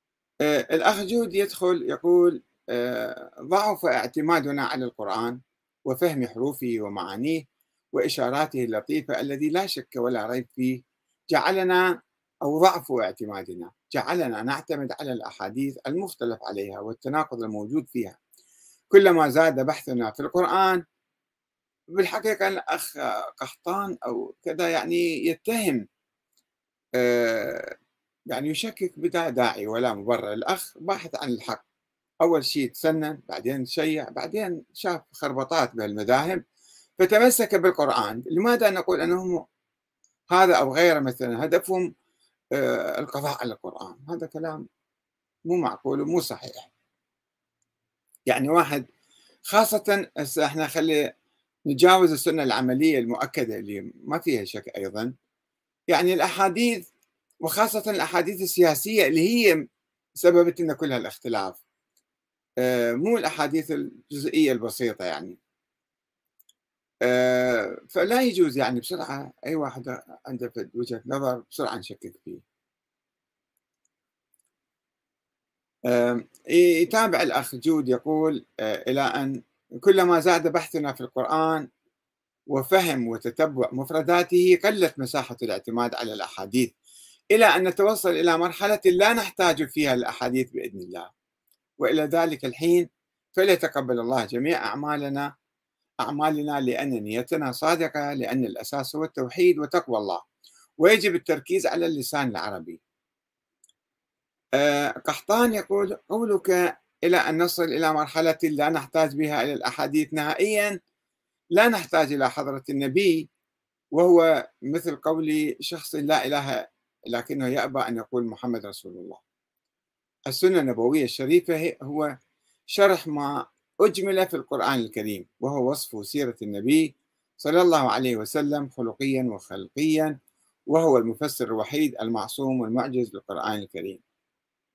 آه، الأخ جود يدخل يقول آه، ضعف اعتمادنا على القرآن وفهم حروفه ومعانيه وإشاراته اللطيفة الذي لا شك ولا ريب فيه جعلنا أو ضعف اعتمادنا. جعلنا نعتمد على الأحاديث المختلف عليها والتناقض الموجود فيها. كلما زاد بحثنا في القرآن بالحقيقة الأخ قحطان أو كذا يعني يتهم آه، يعني يشكك بلا داعي ولا مبرر. الأخ باحث عن الحق. أول شيء تسنن بعدين شيع بعدين شاف خربطات بهالمذاهب فتمسك بالقرآن. لماذا نقول أنهم هذا أو غيره؟ مثلا هدفهم القضاء على القرآن. هذا كلام مو معقول ومو صحيح. يعني واحد خاصة هسه إحنا خلي نجاوز السنة العملية المؤكدة اللي ما فيها شك أيضا. يعني الأحاديث وخاصة الأحاديث السياسية اللي هي سببت لنا كل هالاختلاف. آه، مو الأحاديث الجزئية البسيطة يعني. آه، فلا يجوز يعني بسرعة أي واحد عنده وجهة نظر بسرعة نشكك فيه. يتابع الأخ جود يقول آه، إلى أن كلما زاد بحثنا في القرآن وفهم وتتبع مفرداته قلت مساحة الاعتماد على الأحاديث إلى أن نتوصل إلى مرحلة لا نحتاج فيها الأحاديث بإذن الله. وإلى ذلك الحين فليتقبل الله جميع أعمالنا أعمالنا لأن نيتنا صادقة لأن الأساس هو التوحيد وتقوى الله. ويجب التركيز على اللسان العربي. آه، قحطان يقول قولك إلى أن نصل إلى مرحلة لا نحتاج بها إلى الأحاديث نهائيا. لا نحتاج إلى حضرة النبي. وهو مثل قول شخص لا إله لكنه يأبى أن يقول محمد رسول الله. السنة النبوية الشريفة هو شرح ما أجمل في القرآن الكريم وهو وصف سيرة النبي صلى الله عليه وسلم خلقيا وخلقيا وهو المفسر الوحيد المعصوم والمعجز للقرآن الكريم.